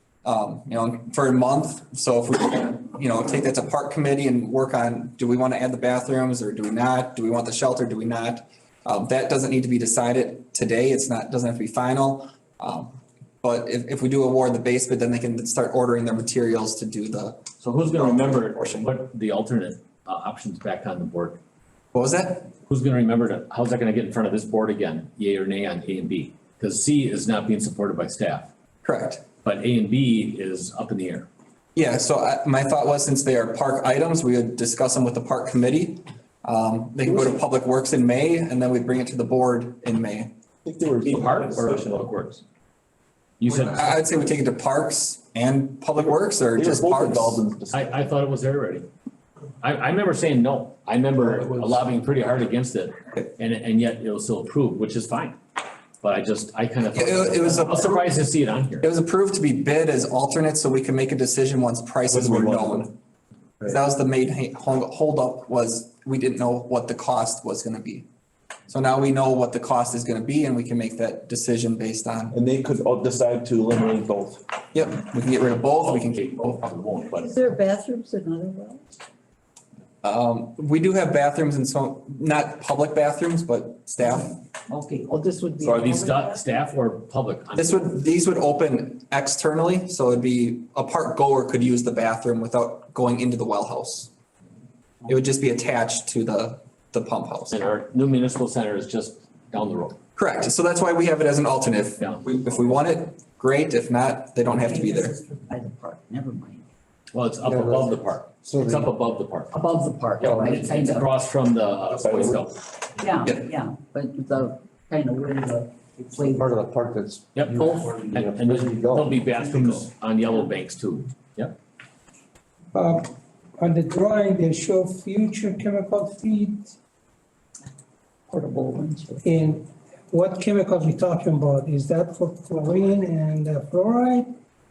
Um, you know, for a month, so if we, you know, take that to park committee and work on, do we want to add the bathrooms or do we not? Do we want the shelter, do we not? Um, that doesn't need to be decided today, it's not, doesn't have to be final. Um, but if, if we do award the base bid, then they can start ordering their materials to do the, So who's gonna remember Portion. what the alternate uh, options back on the board? what was that? Who's gonna remember to, how's that gonna get in front of this board again, yea or nay on A and B? Cause C is not being supported by staff, Correct. but A and B is up in the air. Yeah, so I, my thought was since they are park items, we would discuss them with the park committee. Um, they can go to Public Works in May and then we bring it to the board in May. I think they were. Be part or Public Works? You said, I, I'd say we take it to Parks and Public Works or They were just both Parks. involved in the discussion. I, I thought it was there already. I, I remember saying no. I remember lobbying pretty hard against it and, and yet it was still approved, which is fine. But I just, I kind of. Yeah, it- it was a- I'm surprised to see it on here. It was approved to be bid as alternate, so we can make a decision once prices When were we want known. 'Cause That was the main ha- hold- holdup was, we didn't know what the cost was gonna be. So now we know what the cost is gonna be and we can make that decision based on, And they could all decide to eliminate both. yep, we can get rid of both, we can Okay, keep both. probably won't, but Is there bathrooms in other wells? Um, we do have bathrooms and so, not public bathrooms, but staff. Okay, oh, this would be. so are these sta- staff or public? This would, these would open externally, so it'd be, a park goer could use the bathroom without going into the well house. It would just be attached to the, the pump house. And our new municipal center is just down the road. Correct, so that's why we have it as an alternate. If Yeah. we, if we want it, great, if not, they don't have to be there. By the park, never mind. Well, it's up Yeah, above the park. So It's up above the park. Above the park, Yeah, right, it's, it's kind of, across from the uh, Boy Scouts. yeah, Yeah. yeah, but the, kind of where the, it's way. Part of the park that's. Yep, and, and there'll be bathrooms on Yellow Banks too. uh, on the drawing, they show future chemical feed Portable ones. And what chemicals we talking about? Is that for chlorine and uh, fluoride?